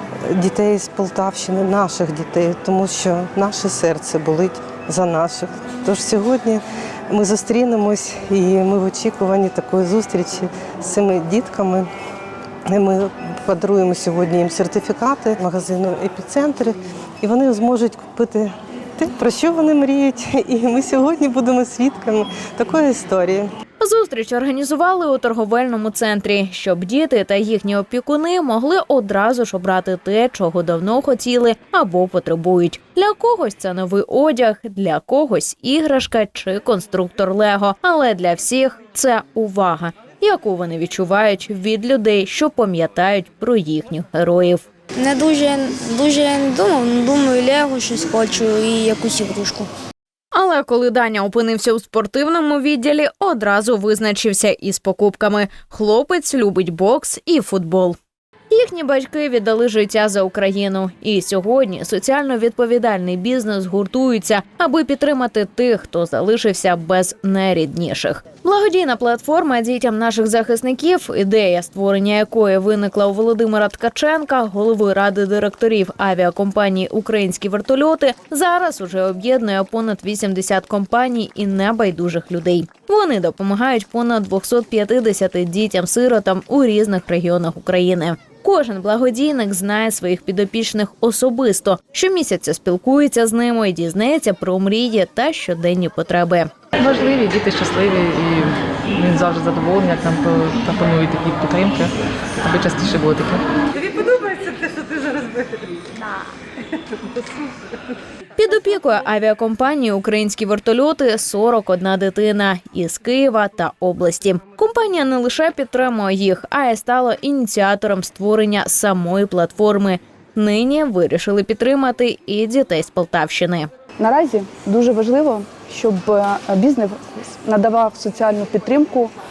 дітей з Полтавщини, наших дітей, тому що наше серце болить за наших. Тож сьогодні ми зустрінемось і ми в очікуванні такої зустрічі з цими дітками. Ми подаруємо сьогодні їм сертифікати магазину епіцентри, і вони зможуть купити те, про що вони мріють. І ми сьогодні будемо свідками такої історії. Зустріч організували у торговельному центрі, щоб діти та їхні опікуни могли одразу ж обрати те, чого давно хотіли або потребують. Для когось це новий одяг, для когось іграшка чи конструктор Лего. Але для всіх це увага, яку вони відчувають від людей, що пам'ятають про їхніх героїв. Не дуже, дуже я не думав, ну, думаю, Лего щось хочу і якусь ігрушку. Але коли Даня опинився у спортивному відділі, одразу визначився із покупками. Хлопець любить бокс і футбол. Їхні батьки віддали життя за Україну, і сьогодні соціально відповідальний бізнес гуртується, аби підтримати тих, хто залишився без найрідніших. Благодійна платформа дітям наших захисників, ідея створення якої виникла у Володимира Ткаченка, голови ради директорів авіакомпанії Українські вертольоти, зараз уже об'єднує понад 80 компаній і небайдужих людей. Вони допомагають понад 250 дітям-сиротам у різних регіонах України. Кожен благодійник знає своїх підопічних особисто. Щомісяця спілкується з ними і дізнається про мрії та щоденні потреби. Важливі, діти щасливі і він завжди задоволений, як нам пропонують такі підтримки, аби частіше було таке. Під опікою авіакомпанії Українські вертольоти 41 дитина із Києва та області. Компанія не лише підтримує їх, а й стала ініціатором створення самої платформи. Нині вирішили підтримати і дітей з Полтавщини. Наразі дуже важливо, щоб е, бізнес надавав соціальну підтримку